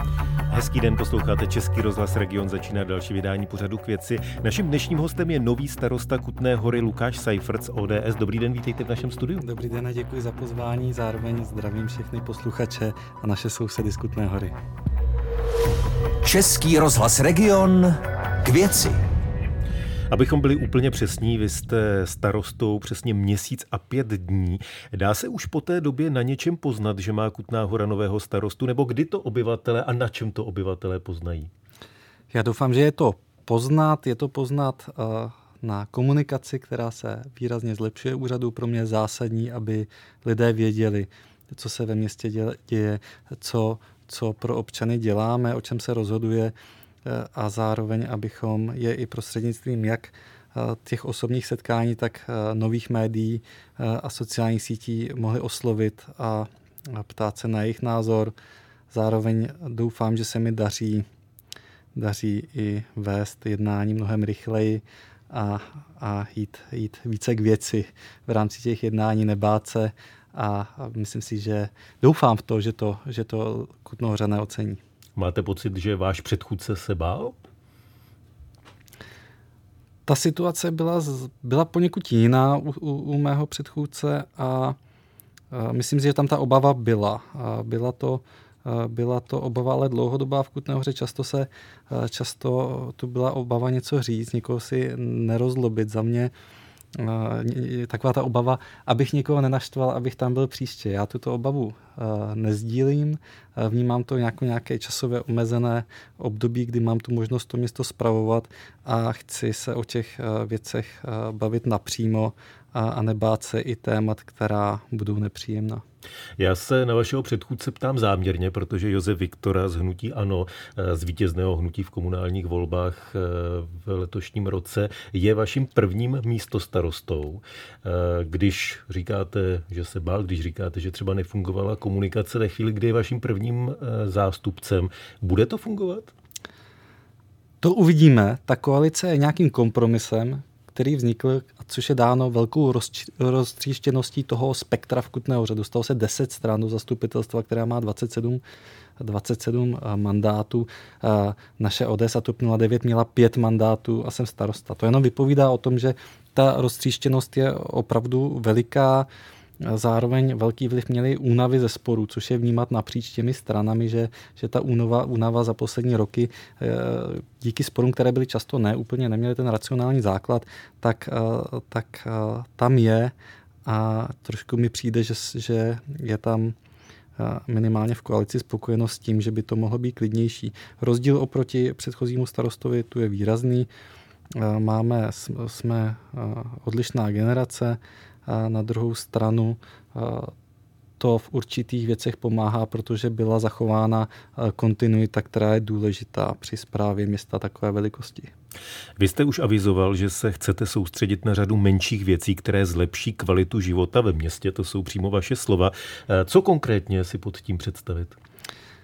Hezký den, posloucháte Český rozhlas Region, začíná další vydání pořadu k věci. Naším dnešním hostem je nový starosta Kutné hory Lukáš Seifert z ODS. Dobrý den, vítejte v našem studiu. Dobrý den a děkuji za pozvání, zároveň zdravím všechny posluchače a naše sousedy z Kutné hory. Český rozhlas Region k věci. Abychom byli úplně přesní, vy jste starostou přesně měsíc a pět dní. Dá se už po té době na něčem poznat, že má Kutná hora nového starostu, nebo kdy to obyvatele a na čem to obyvatele poznají? Já doufám, že je to poznat, je to poznat uh, na komunikaci, která se výrazně zlepšuje úřadu. Pro mě je zásadní, aby lidé věděli, co se ve městě děje, co, co pro občany děláme, o čem se rozhoduje Eh, a zároveň, abychom je i prostřednictvím jak eh, těch osobních setkání, tak eh, nových médií a sociálních sítí mohli oslovit a ptát se na jejich názor. Zároveň doufám, že se mi daří, daří i vést jednání mnohem rychleji a, a jít, jít více k věci v rámci těch jednání, nebát se a, a myslím si, že doufám v to, že to, že to Kutnohořané ocení. Máte pocit, že váš předchůdce se bál? Ta situace byla, byla poněkud jiná u, u, u mého předchůdce a, myslím si, že tam ta obava byla. Byla to, byla to obava ale dlouhodobá v Kutné hoře. Často, se, často tu byla obava něco říct, nikoho si nerozlobit. Za mě taková ta obava, abych někoho nenaštval, abych tam byl příště. Já tuto obavu nezdílím, vnímám to jako nějaké časové omezené období, kdy mám tu možnost to město spravovat a chci se o těch věcech bavit napřímo a, nebát se i témat, která budou nepříjemná. Já se na vašeho předchůdce ptám záměrně, protože Josef Viktora z Hnutí Ano, z vítězného hnutí v komunálních volbách eh, v letošním roce, je vaším prvním místostarostou. Eh, když říkáte, že se bál, když říkáte, že třeba nefungovala komunikace ve chvíli, kdy je vaším prvním eh, zástupcem, bude to fungovat? To uvidíme. Ta koalice je nějakým kompromisem, který vznikl, což je dáno velkou roztříštěností toho spektra v Kutné hoře. Dostalo se 10 stran do zastupitelstva, která má 27 27 eh, mandátů. Eh, naše ODS a TOP 09 měla 5 mandátů a jsem starosta. To jenom vypovídá o tom, že ta roztříštěnost je opravdu veliká. Zároveň velký vliv měly únavy ze sporů, což je vnímat napříč těmi stranami, že, že ta únava, únava za poslední roky eh, díky sporům, které byly často ne, úplně neměly ten racionální základ, tak, eh, tak eh, tam je a trošku mi přijde, že, že je tam minimálně v koalici spokojenost s tím, že by to mohlo být klidnější. Rozdíl oproti předchozímu starostovi tu je výrazný. Máme, jsme odlišná generace, a na druhou stranu to v určitých věcech pomáhá, protože byla zachována kontinuita, která je důležitá při správě města takové velikosti. Vy jste už avizoval, že se chcete soustředit na řadu menších věcí, které zlepší kvalitu života ve městě. To jsou přímo vaše slova. Co konkrétně si pod tím představit?